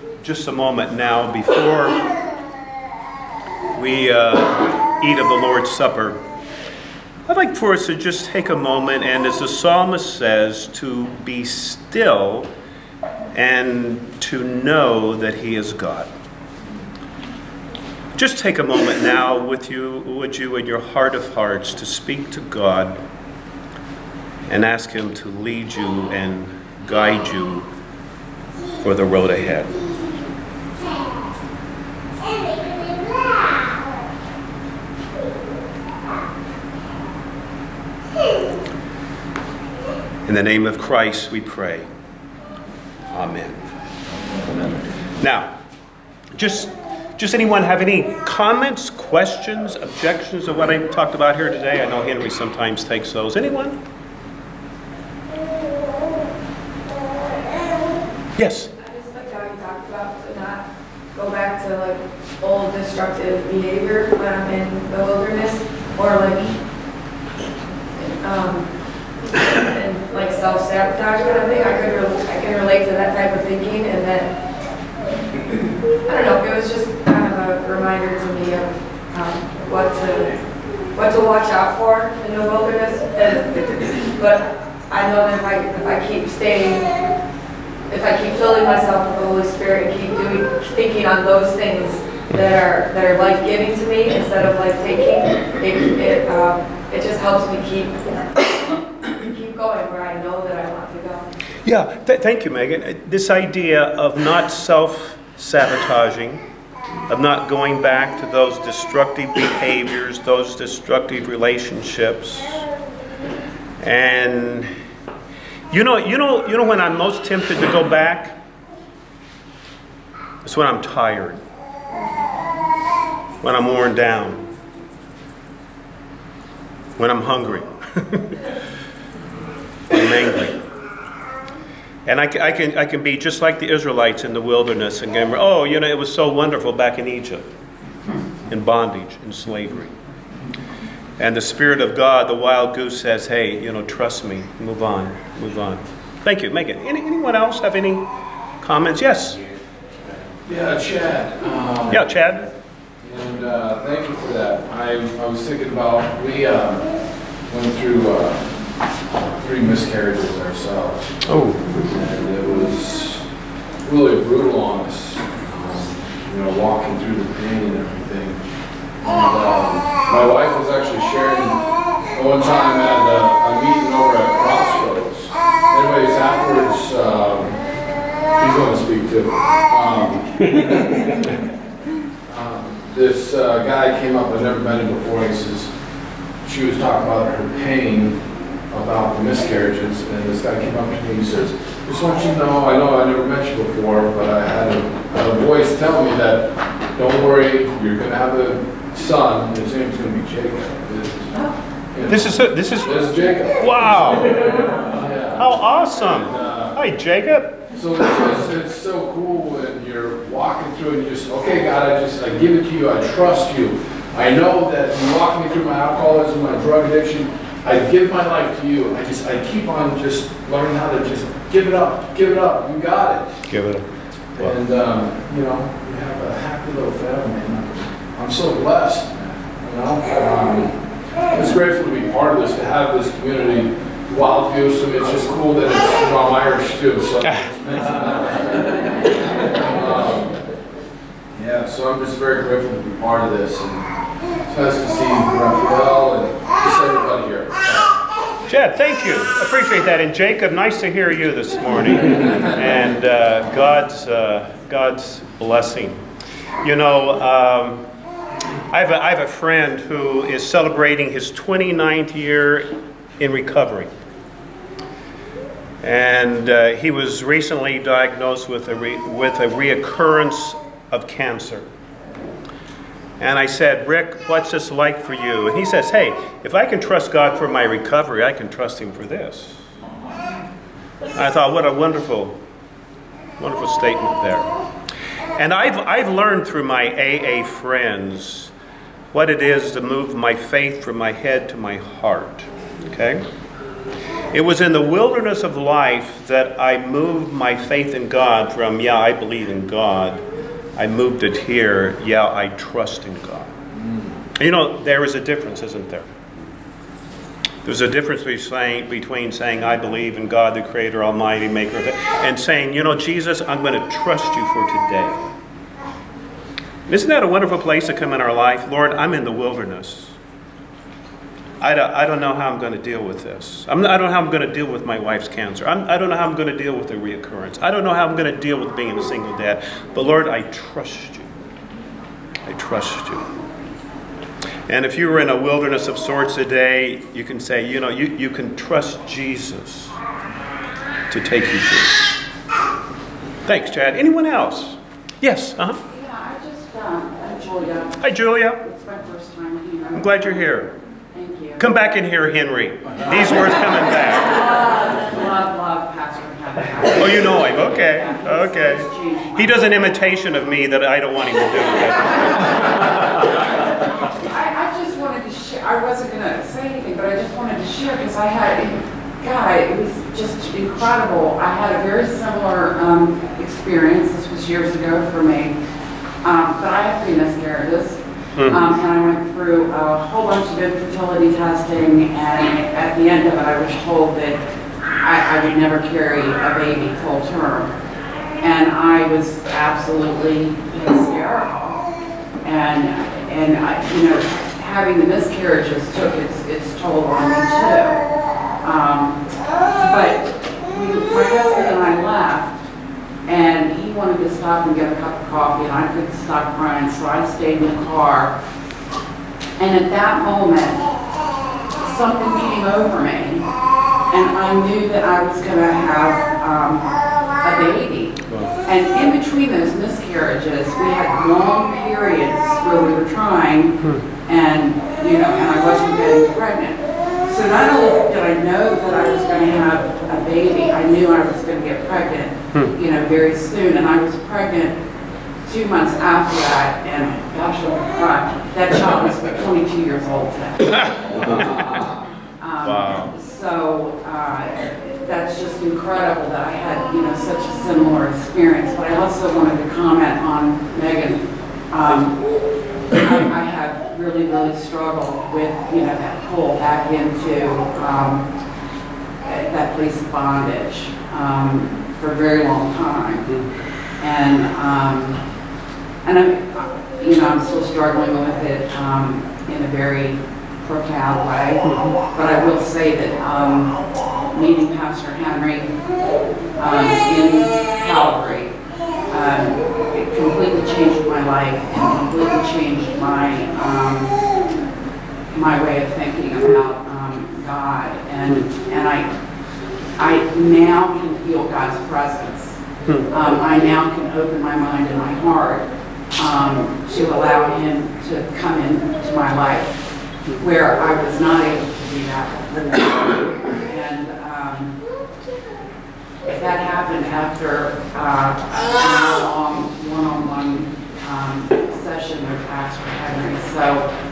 just a moment now before we uh, eat of the Lord's Supper. I'd like for us to just take a moment and, as the psalmist says, to be still and to know that He is God. Just take a moment now with you, would you, in your heart of hearts, to speak to God and ask Him to lead you and guide you for the road ahead. In the name of Christ we pray. Amen. Amen. Now, just just anyone have any comments, questions, objections to what I talked about here today? I know Henry sometimes takes those. Anyone? Yes. I just like how you talked about to not go back to like old destructive behavior when I'm in the wilderness or like um and like self-sabotage kind of thing. I could I can relate to that type of thinking and then I don't know, it was just reminder to me of um, what to what to watch out for in the wilderness. But I know that if I if I keep staying, if I keep filling myself with the Holy Spirit and keep doing thinking on those things that are that are life giving to me instead of life taking, it it, um, it just helps me keep keep going where I know that I want to go. Yeah, th- thank you, Megan. This idea of not self sabotaging of not going back to those destructive behaviors, those destructive relationships. And you know, you know, you know when I'm most tempted to go back? It's when I'm tired. When I'm worn down. When I'm hungry. When I'm angry. And I, I, can, I can be just like the Israelites in the wilderness and go, oh, you know, it was so wonderful back in Egypt, in bondage, in slavery. And the Spirit of God, the wild goose, says, hey, you know, trust me, move on, move on. Thank you, Megan. Any, anyone else have any comments? Yes? Yeah, Chad. Um, Yeah, Chad? And uh, thank you for that. I, I was thinking about, we um, went through uh, three miscarriages ourselves. Oh, And it was really brutal on us, um, you know, walking through the pain and everything. And um, my wife was actually sharing one time at a, a meeting over at Crossroads. Anyways, afterwards, um, he's going to speak too. Um, um, this uh, guy came up, I've never met him before, he says, she was talking about her pain about the miscarriages, and this guy came up to me, he says, just want you to know, I know I never met you before, but I had a, a voice tell me that, don't worry, you're gonna have a son, his name's gonna be Jacob. This- this is, this is, This is Jacob. wow, Yeah. how awesome. Uh, Hi, Jacob. So it's just, it's so cool when you're walking through and you just, okay, God, I just, I give it to you, I trust you. I know that you walk me through my alcoholism, my drug addiction, I give my life to you. I just, I keep on just learning how to just give it up, give it up, you got it. Give it a, And, um, you know, we have a happy little family, and I'm- I'm so blessed, you know? Um, I'm just grateful to be part of this, to have this community. Wild Goose, I mean, it's just cool that it's, you know, I'm Irish too, so. Um, Yeah, so I'm just very grateful to be part of this, and it's nice to see Raphael and everybody here. Chad, thank you. Appreciate that. And Jacob, nice to hear you this morning. And uh, God's, uh, God's blessing. You know, um, I, have a, I have a friend who is celebrating his 29th year in recovery. And uh, he was recently diagnosed with a, re- with a reoccurrence of cancer. And I said, Rick, what's this like for you? And he says, Hey, if I can trust God for my recovery, I can trust Him for this. I thought, what a wonderful, wonderful statement there. And I've, I've learned through my AA friends what it is to move my faith from my head to my heart. Okay? It was in the wilderness of life that I moved my faith in God from, yeah, I believe in God. I moved it here, yeah, I trust in God. You know, there is a difference, isn't there? There's a difference between saying, between saying I believe in God, the Creator, Almighty, Maker of it, and saying, you know, Jesus, I'm going to trust you for today. Isn't that a wonderful place to come in our life? Lord, I'm in the wilderness. I don't, I don't know how I'm going to deal with this. I'm I don't know how I'm going to deal with my wife's cancer. I'm, I don't know how I'm going to deal with the reoccurrence. I don't know how I'm going to deal with being a single dad. But Lord, I trust you. I trust you. And if you were in a wilderness of sorts today, you can say, you know, you, you can trust Jesus to take you through. Thanks, Chad. Anyone else? Yes. Uh huh. Yeah, I just, um, I'm Julia. Hi, Julia. It's my first time here. I'm glad you're here. Come back in here, Henry. These words coming back. Oh, you know him. Okay. Okay. He does an imitation of me that I don't want him to do. I, I just wanted to share, I wasn't gonna say anything, but I just wanted to share because I had, God, it was just incredible. I had a very similar, um, experience. This was years ago for me. Um, but I have three Mhm. Um, and I went through a whole bunch of infertility testing and at the end of it, I was told that I, I would never carry a baby full term. And I was absolutely hysterical. And, and I, you know, having the miscarriages took its, its toll on me too. Um, but my husband and I left, and he wanted to stop and get a coffee, and I couldn't stop crying, so I stayed in the car. And at that moment, something came over me, and I knew that I was going to have um, a baby. And in between those miscarriages, we had long periods where we were trying, and you know, and I wasn't getting pregnant. So not only did I know that I was going to have a baby, I knew I was going to get pregnant, you know, very soon. And I was pregnant two months after that, and gosh, oh, that child is 22 years old today. Um, Wow. So, uh, that's just incredible that I had, you know, such a similar experience. But I also wanted to comment on Megan. Um, I I have really, really struggled with, you know, that pull back into um, that place of bondage um, for a very long time. And, um, and I'm, you know, I'm still struggling with it um, in a very profound way. But I will say that um, meeting Pastor Henry um, in Calvary, um, it completely changed my life and completely changed my, um, my way of thinking about um, God. And, and I, I now can feel God's presence. Um, I now can open my mind and my heart um, to allow Him to come into my life where I was not able to do that. And um, that happened after uh, a long one-on-one um, session with Pastor Henry. So